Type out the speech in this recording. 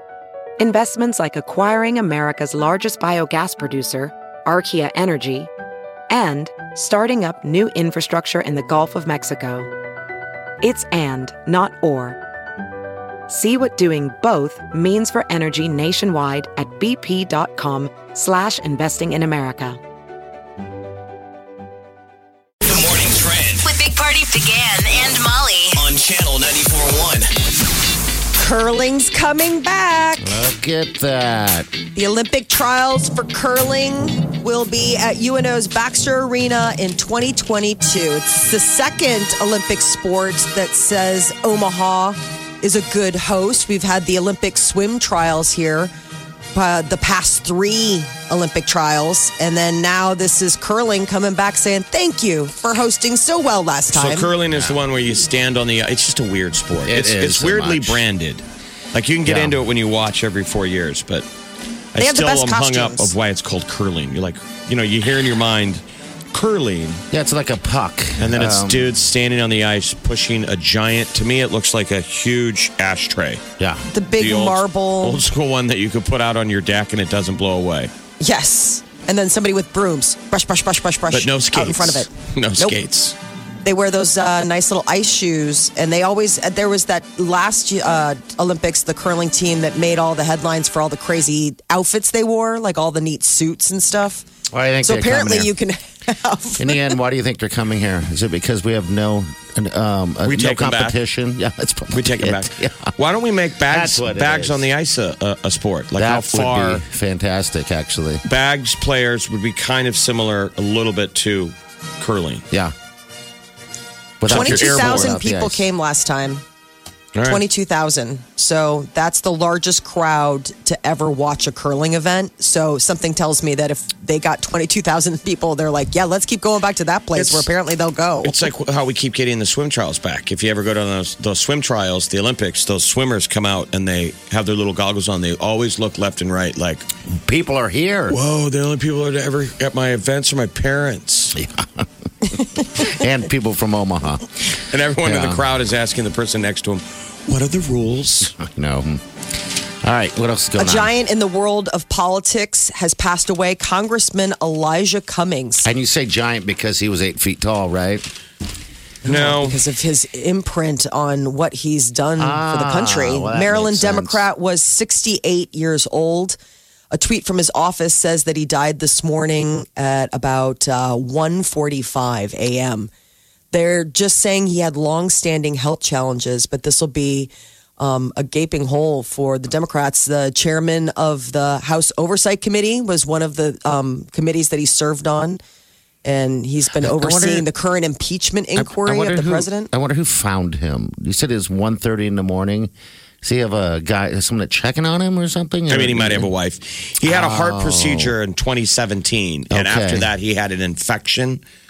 Investments like acquiring America's largest biogas producer, Archaea Energy, and starting up new infrastructure in the Gulf of Mexico. It's and, not or. See what doing both means for energy nationwide at bp.com slash investing in America. The morning trend with Big Party began and Molly. on channel 94.1. Curling's coming back. Look at Uh, that. The Olympic trials for curling will be at UNO's Baxter Arena in 2022. It's the second Olympic sport that says Omaha is a good host. We've had the Olympic swim trials here, uh, the past three Olympic trials. And then now this is curling coming back saying, thank you for hosting so well last So time. curling is the one where you stand on the. It's just a weird sport. It it's, is it's so weirdly much. branded. Like you can get Yeah. into it when you watch every four years, but I They have the still best am hung up costumes. of why it's called curling. You're like, you know, you hear in your mind curling, Yeah, it's like a puck. and then it's Um, dudes standing on the ice pushing a giant. To me, it looks like a huge ashtray. Yeah. the big The old- marble. old school one that you could put out on your deck and it doesn't blow away. Yes. And then somebody with brooms, brush, brush, brush, brush, brush, But no skates out in front of it. No Nope. skates. They wear those uh, nice little ice shoes, and they always. uh, There was that last uh, Olympics, the curling team that made all the headlines for all the crazy outfits they wore, like all the neat suits and stuff. Why do you think so they're coming apparently, here? you can have In the end, why do you think they're coming here? Is it because we have no um, uh, We no take 'em back. competition? Yeah, it's probably We take it back. Yeah. Why don't we make bags That's what it bags is. on the ice a, a, a sport? Like how That far would be fantastic, actually. bags players would be kind of similar a little bit to curling. Yeah. Without your twenty-two airborne thousand out the people ice. came last time. All right. 22,000. So that's the largest crowd to ever watch a curling event. So something tells me that if they got 22,000 people, they're like, yeah, let's keep going back to that place It's- where apparently they'll go. It's like how we keep getting the swim trials back. If you ever go to those, those swim trials, the Olympics, those swimmers come out and they have their little goggles on. They always look left and right like, People are here. whoa, the only people that are ever at my events are my parents. And people from Omaha. And everyone in Yeah. the crowd is asking the person next to them, what are the rules? No. All right, what else is a going on? giant in the world of politics has passed away, Congressman Elijah Cummings. And you say giant because he was eight feet tall, right? No. because of his imprint on what he's done for the country. Ah, well, that Maryland makes sense. Democrat was 68 years old. A tweet from his office says that he died this morning at about uh, 1:45 a.m. They're just saying he had long-standing health challenges, but this will be um, a gaping hole for the Democrats. The chairman of the House Oversight Committee was one of the um, committees that he served on, and he's been I wonder- overseeing the current impeachment I- I inquiry wonder of the who- president. I wonder who found him. You said it was 1.30 in the morning. Does he have a guy, someone checking on him or something? I mean, he might have a wife. He had a heart procedure in 2017, and Oh. Okay. after that, he had an infection